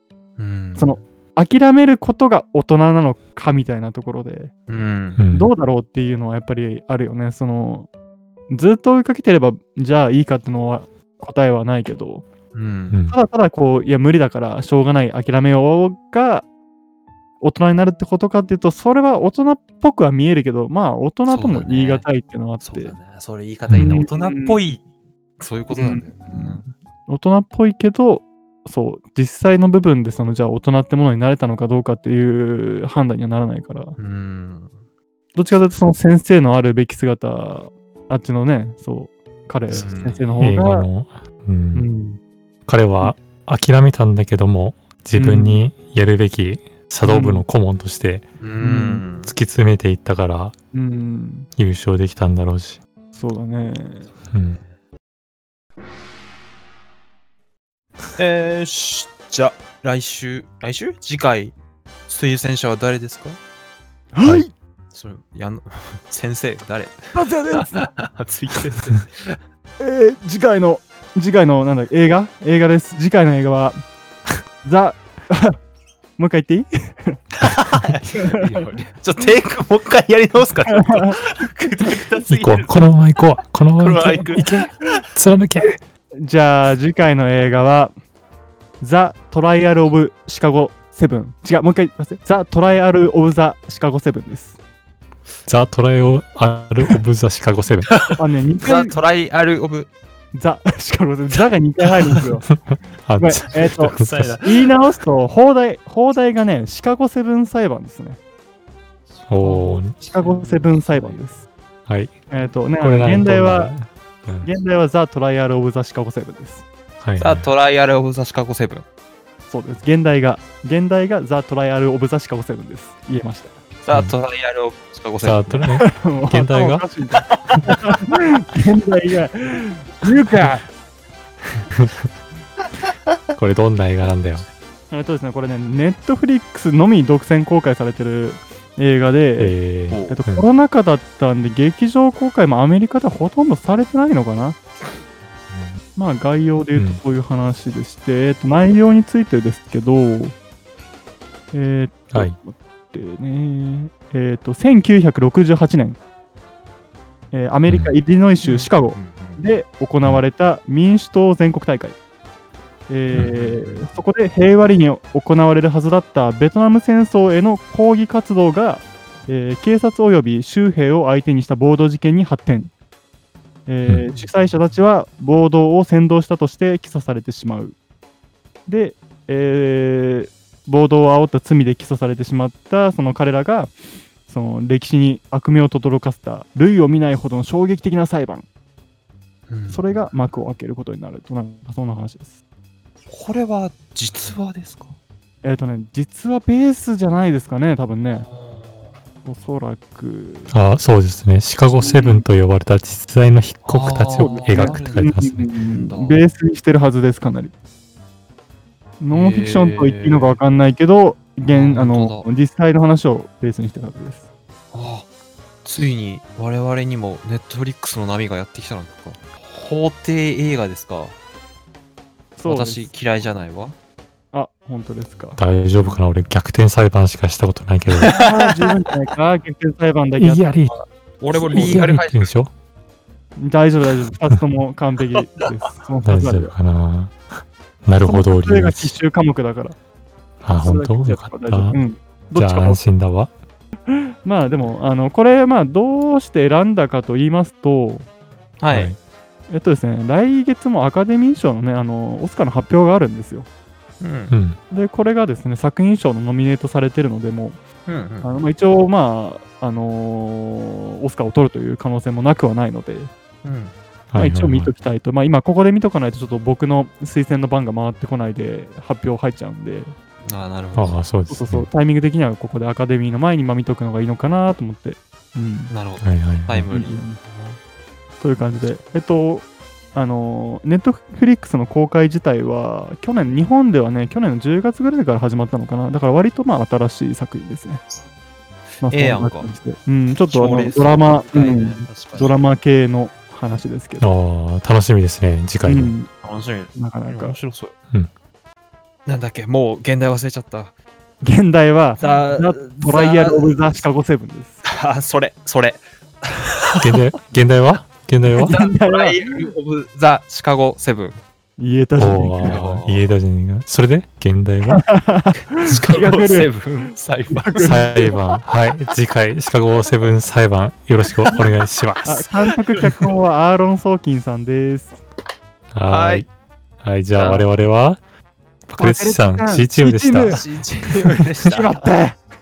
うん、その、諦めることが大人なのかみたいなところで、うんう、んどうだろうっていうのはやっぱりあるよねそのずっと追いかけてればじゃあいいかってのは答えはないけど、ううんんただただこう、いや、無理だから、しょうがない、諦めようが、大人になるってことかっていうと、それは大人っぽくは見えるけど、まあ、大人とも言い難いっていうのはあっそうて、だねそれ言い方いいなうん大人っぽい、そういうことなんだよね、大人っぽいけど、そう、実際の部分で、その、じゃあ大人ってものになれたのかどうかっていう判断にはならないから、うんどっちかというと、その先生のあるべき姿、あっちのね、そう、彼、そうね先生の映方画が、の、うんうん、彼は諦めたんだけども自分にやるべき茶道部の顧問としてうんん突き詰めていったからうん、優勝できたんだろうし、そうだね。うん、えー、しじゃあ来週来週次回推薦者は誰ですかはいいそれやん 先生誰達也です熱い先生えー次回の次回のなんだ映画映画です次回の映画は ザ もう一回言っていいいやちょっとテイクもう一回やり直 すか。ちょっとぐだぐだすぎ行こるうこのまま行こ うこのまま行このけまま行く行け貫けじゃあ次回の映画はザ・トライアル・オブ・シカゴ・セブン違うもう一回言いますザ・トライアル・オブ・ザ・シカゴ・セブンですザ・トライオアル・オブ・ザ・シカゴ・セブン。あ、ね、2ザ・回、トライアル・オブ・ザ、 しかもザが2回入るんですよ。あごめんえっ、と、さえだ。言い直すと、放題、放題がね、シカゴセブン裁判ですね。おーシカゴセブン裁判です。はい。えっ、とね、これなん現代は、、どんな現代はザ・トライアル・オブ・ザ・シカゴセブンです。うんはい、ザ・トライアル・オブ・ザ・シカゴ・セブン。そうです。現代が、現代がザ・トライアル・オブ・ザ・シカゴセブンです。言えましザ・トライアル・オブ・シカゴ・セブザ・ン。トライた。もう現代 頭がおかしいんだ現代が、言うかこれどんな映画なんだよ。えっとですね、これね、ネットフリックスのみ独占公開されてる映画 で、ええー、おっと、うんコロナ禍だったんで、劇場公開もアメリカではほとんどされてないのかな。まあ、概要で言ううんとこういう話でして、えっと、内容についてですけど、えーっと、はい待ってね、えーっと、1968年、えーアメリカ・うイリノイ州シカゴうんで行われた民主党全国大会、えーそこで平和裏に行われるはずだったベトナム戦争への抗議活動が、えー警察及び州兵を相手にした暴動事件に発展、えーうん主催者たちは暴動を扇動したとして起訴されてしまうで、えー暴動を煽った罪で起訴されてしまったその彼らがその歴史に悪名を轟かせた類を見ないほどの衝撃的な裁判うんそれが幕を開けることになるとなんかそんな話です。これは実話ですかえっ、とね、実はベースじゃないですかね、多分ね。おそらく。あそうですね。シカゴ・セブンと呼ばれた実在の筆刻たちを描くって書いてますうね。。んベースにしてるはずです、かなり。ノンフィクションと言っていいのか分かんないけど、現あの本当実際の話をベースにしてるはずです。ああついに我々にもネットフリックスの波がやってきたのか法廷映画ですかそうです私嫌いじゃないわあ、本当ですか大丈夫かな俺、逆転裁判しかしたことないけど。 あー十分じゃない か、決定裁判だけやっいやり、俺もいリーガルハイでしょ大丈夫、大丈夫。2つとも完璧です。その2 大つだ丈け夫。かななるほど、それがリー必修科目だから。あ、本当それだよかけっ大丈夫たう。ん。どじっちかゃあも安心だわ。まあでも、あのこれ、まあ、どうして選んだかと言いますと、はい、はいえっとですね、来月もアカデミー賞のね、あのオスカーの発表があるんですよ。うんうん。で、これがですね、作品賞のノミネートされてるので、もううんうあんのまあ一応、まあ、あのーオスカーを取るという可能性もなくはないので、うんまあ、はい一応見ときたいと、まあ、今、ここで見とかないと、ちょっと僕の推薦の番が回ってこないで、発表入っちゃうんで、ああなるほどああ、そうでそうすそうね。そう、タイミング的にはここでアカデミーの前にまあ見とくのがいいのかなと思って。うんなるほどはいはいタはイい。ムリーうんという感じで、えっと、あの、ネットフリックスの公開自体は、去年、日本ではね、去年の10月ぐらいから始まったのかな、だから割とまあ新しい作品ですね。まあ、ええやんかそな感じでうん、ちょっとあ賞レのースドラマ、う深いねん、確かにドラマ系の話ですけど、ああ、楽しみですね、次う回の。ん、楽しみなかなか面。白そううんなんだっけもう現代忘れちゃった現代は、ザザ・トライアル・オブ・ザ・シカゴ・セブンです。 あそれそれ現代、現代は現代は 現代トラはイアル・オブ・ザ・シカゴ・セブ ン言えたじゃねえか。おー、家だじゃねえか。それで、現代 はシカゴ・セブン裁判 裁判。はい、次回、シカゴセブン裁判、よろしくお願いしまあす。監督脚本はアーロン・ソーキンさんです。ははーいい。はい、じゃあ我々は、パクレスさん C チームでし C チームた。新チームでし決またった